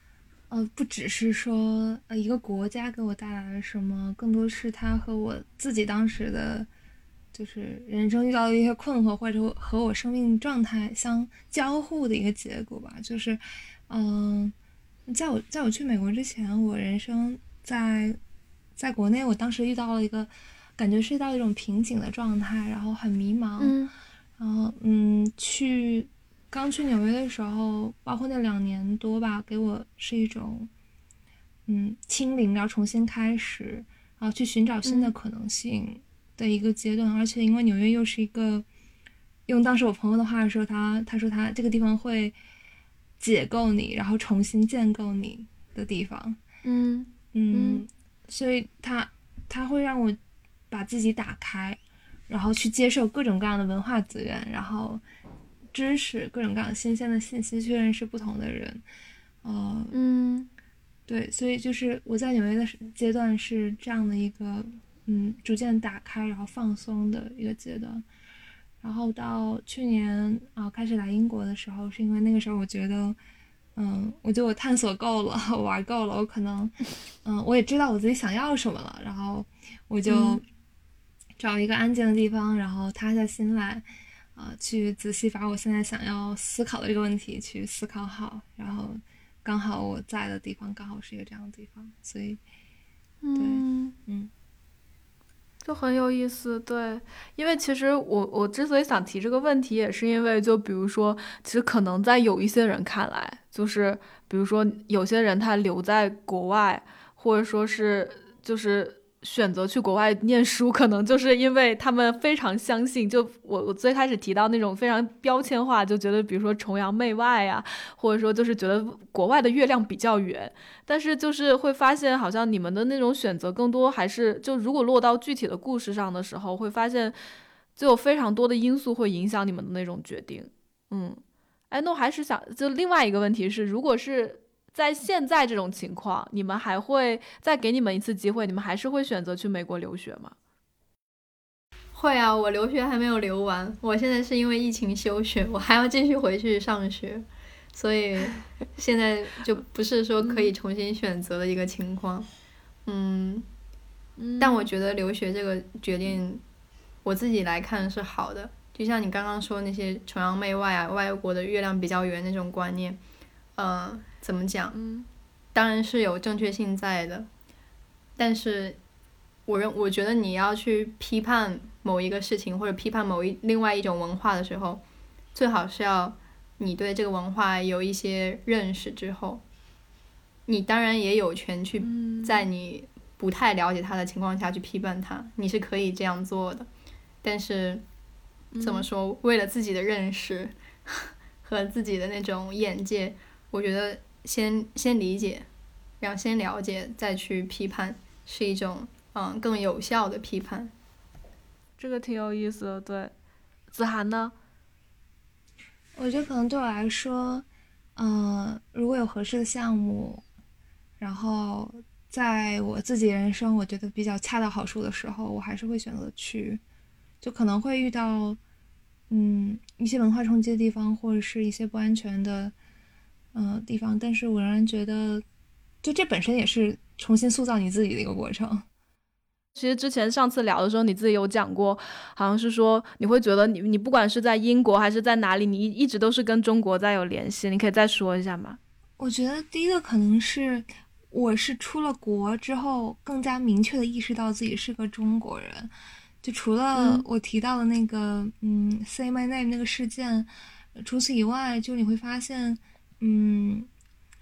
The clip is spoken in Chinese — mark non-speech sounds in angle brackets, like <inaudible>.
呃，不只是说呃一个国家给我带来了什么，更多是他和我自己当时的，就是人生遇到的一些困惑，或者和我生命状态相交互的一个结果吧。就是，嗯，在我在我去美国之前，我人生在在国内，我当时遇到了一个感觉是遇到一种瓶颈的状态，然后很迷茫，然后嗯去。刚去纽约的时候，包括那两年多吧，给我是一种，嗯，清零，然后重新开始，然后去寻找新的可能性的一个阶段。而且因为纽约又是一个，用当时我朋友的话说，他他说他这个地方会解构你，然后重新建构你的地方。嗯嗯，所以他他会让我把自己打开，然后去接受各种各样的文化资源，然后。知识各种各样新鲜的信息，去认识不同的人，呃，嗯，对，所以就是我在纽约的阶段是这样的一个，嗯，逐渐打开然后放松的一个阶段，然后到去年啊开始来英国的时候，是因为那个时候我觉得，嗯，我觉得我探索够了，<laughs> 玩够了，我可能，嗯，我也知道我自己想要什么了，然后我就找一个安静的地方，然后塌下心来。啊，去仔细把我现在想要思考的这个问题去思考好，然后刚好我在的地方刚好是一个这样的地方，所以，嗯。嗯，就很有意思。对，因为其实我我之所以想提这个问题，也是因为就比如说，其实可能在有一些人看来，就是比如说有些人他留在国外，或者说是就是。选择去国外念书，可能就是因为他们非常相信。就我我最开始提到那种非常标签化，就觉得比如说崇洋媚外呀，或者说就是觉得国外的月亮比较圆。但是就是会发现，好像你们的那种选择更多还是就如果落到具体的故事上的时候，会发现就有非常多的因素会影响你们的那种决定。嗯，哎，那我还是想就另外一个问题是，如果是。在现在这种情况，你们还会再给你们一次机会？你们还是会选择去美国留学吗？会啊，我留学还没有留完，我现在是因为疫情休学，我还要继续回去上学，所以现在就不是说可以重新选择的一个情况。嗯，但我觉得留学这个决定我自己来看是好的。就像你刚刚说那些崇洋媚外啊，外国的月亮比较圆那种观念，呃，怎么讲？嗯，当然是有正确性在的，但是我认我觉得你要去批判某一个事情或者批判某一另外一种文化的时候，最好是要你对这个文化有一些认识之后，你当然也有权去在你不太了解它的情况下去批判它，你是可以这样做的，但是。怎么说？为了自己的认识 <laughs> 和自己的那种眼界，我觉得先先理解，然后先了解，再去批判，是一种嗯更有效的批判。这个挺有意思的，对。子涵呢？我觉得可能对我来说，嗯，如果有合适的项目，然后在我自己人生我觉得比较恰到好处的时候，我还是会选择去。就可能会遇到，嗯，一些文化冲击的地方，或者是一些不安全的，嗯，地方。但是我仍然觉得，就这本身也是重新塑造你自己的一个过程。其实之前上次聊的时候，你自己有讲过，好像是说你会觉得你你不管是在英国还是在哪里，你一直都是跟中国在有联系。你可以再说一下吗？我觉得第一个可能是我是出了国之后，更加明确的意识到自己是个中国人。就除了我提到的那个，嗯，Say My Name 那个事件，除此以外，就你会发现，嗯，